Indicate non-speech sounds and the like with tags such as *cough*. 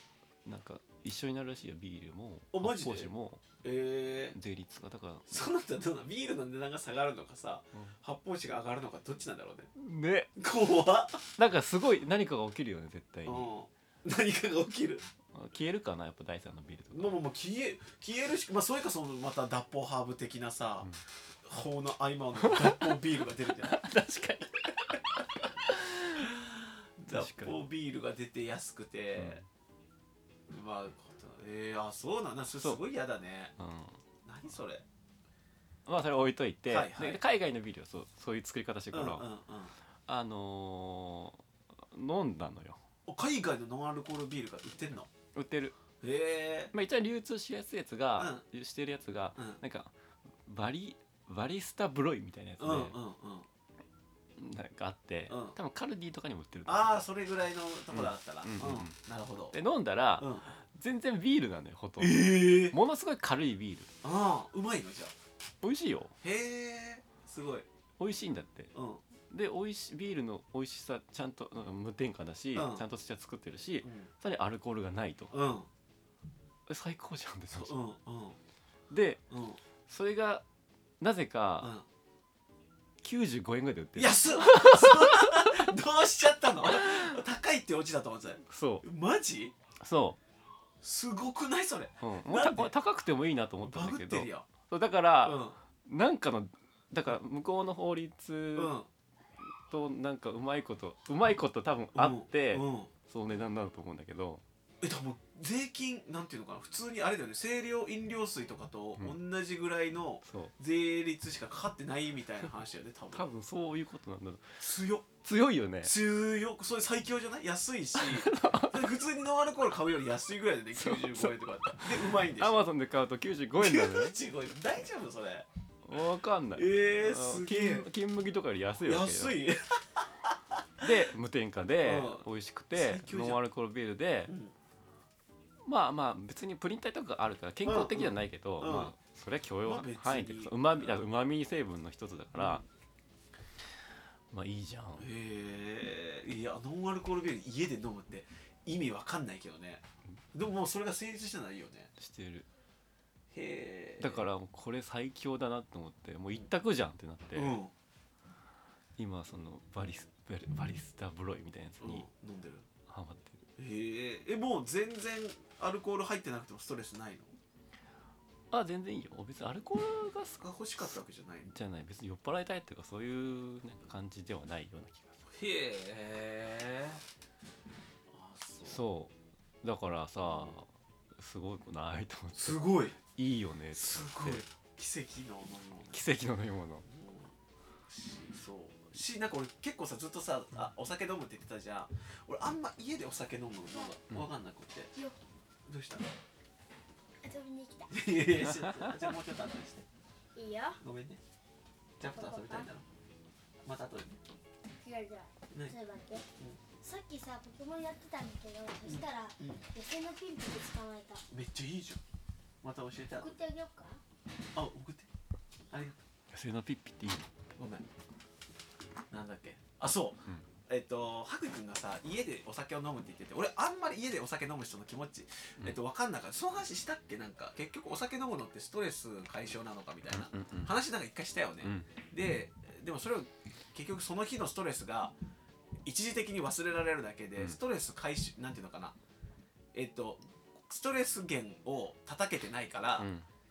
うんなんか一緒になるらしいよビールもおマジで発泡酒もええ税率がだからそうなんだどうなんビールの値段が下がるのかさ、うん発泡酒が上がるのかどっちなんだろうねね怖っ、なんかすごい何かが起きるよね絶対うにん、何かが起きる消えるかなやっぱ第三のビールとかもうもうもう消え消えるし、まあ、それかそのまた脱法ハーブ的なさ、うん法の合間の脱法ビールが出るじゃない *laughs* 確かに確脱か法にビールが出て安くて、まあえー、あそうなんだそれすそうごい嫌だねうん何それまあそれ置いといて、はいはいで海外のビールはそうそういう作り方してるうんかうんうら、んあのー、飲んだのよお海外のノンアルコールビールが売ってんの売ってる、へえまあ、一応流通しやすいやつが、してるやつが、うんなんかバリバリスタブロイみたいなやつで、うんうんうんなんかあって、うん多分カルディとかにも売ってると思うああそれぐらいのところだったらう、うんんうんうんうんなるほどで飲んだら、うん全然ビールなのよほとんどええものすごい軽いビールああうまいのじゃあ美味しいよへえすごい美味しいんだってうんうんで美味しビールの美味しさちゃんとなんか無添加だし、うんちゃんとして作ってるしさらにアルコールがないとうんえ最高じゃんってそううんうんでうんうんそれがなぜか95円ぐらいで売ってる *laughs* 安っどうしちゃったの高いってオチだと思ってたそマジうそすごくないそれう、うん、もうなんたでこれ高くてもいいなと思ったバんだグけっどてるよそうだかうら、んなんかのだから向こうの法律うんとなんかうまいことうまいこと多分あって、うんうんその値段になると思うんだけどえ多分税金なんていうのかな普通にあれだよね清涼飲料水とかと同じぐらいのそう税率しかかかってないみたいな話だよね多分多分そういうことなんだろう強っ強いよね強っそれ最強じゃない安 *laughs* いし普通にノンアルコール買うより安いぐらいだね95円とかでうまいんでしアょマゾンで買うと95円だね95円大丈夫それわかんないえあー、すげえ金金麦とかより安いわけよ安いで無添加でう美味しくて最強じゃノんンアルコールビールでう、んまあまあ別にプリン体とかがあるから健康的じゃないけど、うんうんまあそれは許容まあ別に範囲でうまみだうまみ成分の一つだから、まあいいじゃんえー、いやノンアルコールビール家で飲むって意味わかんないけどねでももうそれが成立してないよねしてるへえだからもうこれ最強だなと思ってもう一択じゃんってなって、うん、うん、今そのバリスバリバリスタブロイみたいなやつに飲んでるハマってるへええもう全然アルコール入ってなくてもストレスないのあ全然いいよ別にアルコールが好きが欲しかったわけじゃないのじゃない別に酔っ払いたいっていうかそういうなんか感じではないような気がすへえあそうるそうだからさすごくないと思ってすごいいいよねすとご思いって奇跡の飲み物奇跡の飲み物そうしなんか俺結構さずっとさあお酒飲むって言ってたじゃん俺あんま家でお酒飲むのうんが分かんなくて、よどうした *laughs* 遊びに来たいやいやちょっとじゃあもうちょっと後にしていいよごめんねジャンプと遊びたいんだろまた後でね違う違うねそういえば待ってさっきさポケモンやってたんだけどそしたらうん野生のピンピン捕まえためっちゃいいじゃんまた教えてあ送ってあげようかあ送ってありがと野生のピッピっていいのうごめんなんだっけあそう、うんえっとハク君がさ家でお酒を飲むって言ってて俺あんまり家でお酒飲む人の気持ち、うんえっと分かんなかったその話したっけなんか結局お酒飲むのってストレス解消なのかみたいな、うんうん話なんか一回したよね、うんででもそれを結局その日のストレスが一時的に忘れられるだけで、うんストレス回収なんていうのかなえっとストレス源を叩けてないから、うん